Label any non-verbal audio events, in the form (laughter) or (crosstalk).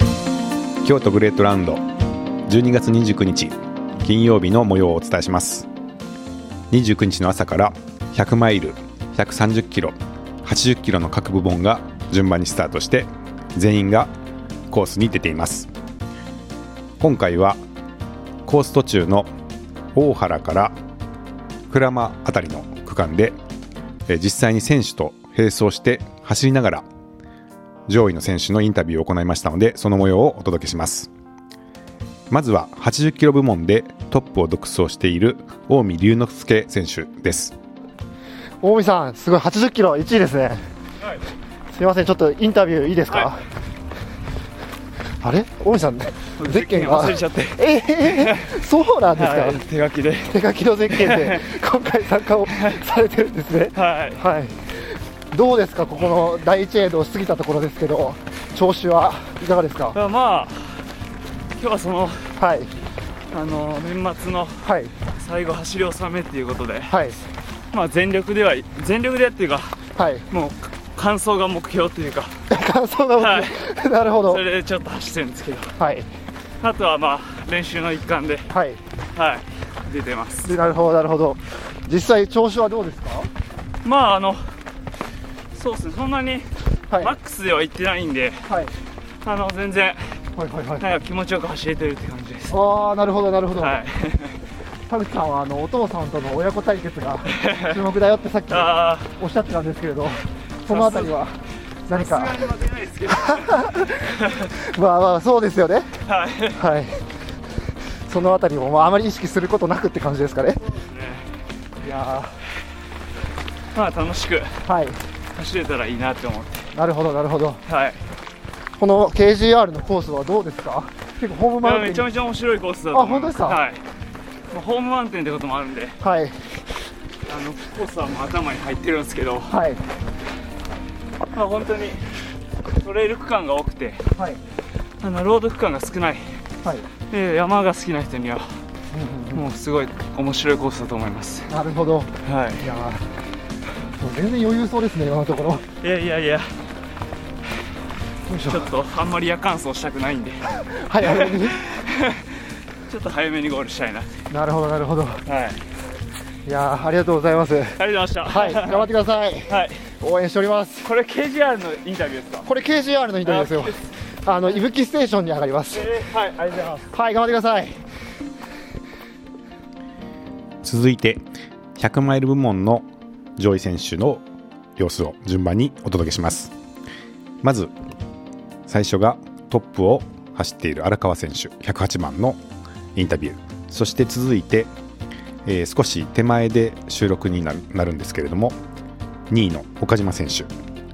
ン京都グレートラウンド12月29日金曜日の模様をお伝えします29日の朝から100マイル130キロ80キロの各部門が順番にスタートして全員がコースに出ています今回はコース途中の大原から鞍馬あたりの区間でえー実際に選手と並走して走りながら上位の選手のインタビューを行いましたのでその模様をお届けしますまずは80キロ部門でトップを独走している近江龍之介選手です大見さん、すごい80キロ、1位ですね。すみません、ちょっとインタビューいいですか。あれ、大見さん、ゼッケンが忘れちゃって、ええ (laughs) そうなんですか。はい、手書きで、手書きのゼッケン (laughs) で、今回参加をされてるんですね。はい、はい。どうですか、ここの第一エイドを過ぎたところですけど、調子はいかがですか。まあまあ、今日はそのはい、あの年末のはい、最後走り納めっていうことで、はい、まあ全力では全力でっていうか、はい。 (laughs) もう完走が目標っていうか、感想が、はい (laughs) なるほどそ。れでちょっと走ってるんですけど、はい、あとはまあ練習の一環で、はい。はい、出てます。でなるほど、なるほど。実際調子はどうですか。まああの、そうですね、そんなにはい。マックスでは行ってないんで、はい。あの全然はいはいはい。なんか気持ちよく走れてるって感じです。ああ、なるほど、なるほど。はい、 (laughs) 田口さんはあのお父さんとの親子対決 (laughs) が注目だよってさっきあおっしゃってたんですけれど、そのあたりは何あ、か、負けないですけど、まあまあ、そうですよね。はい。はい。そのあたりも、まあ、あまり意識することなくって感じですかね。いやまあ楽しくーはい。走れたらいいなって思ってなるほど、なるほど。はいこの KGR のコースはどうですか結構ホームマウンめちテゃン。めちゃ面白いコースだと思いますあ本はいまあホームワンテンってこともあるんではい。あのコースはもう頭に入ってるんですけどはい。まあ本当にトレイル区間が多くてはい。あのロード区間が少ないはい。で山が好きな人にはうんうんもうすごい面白いコースだと思いますなるほど。はいいやーもう全然余裕そうですね、今のところ。よいやいやいやいしょちょっとあんまり夜間走したくないんで (laughs) はい、あれに。ちょっと早めにゴールしたいなっなるほど、なるほど。てはいありいやーありがとうございます。はがとうございましたい、頑張ってください。はい応援しております。これ KGR のインタビューですかこれ KGR のインタビューですよ。あの、いぶきステーションに上がります。えーはいありがとうございますはい、頑張ってください。続いて100マイル部門の上位選手の様子を順番にお届けしますまず最初がトップを走っている荒川選手108番のインタビューそして続いて、えー少し手前で収録になるなるんですけれども2位の岡島選手、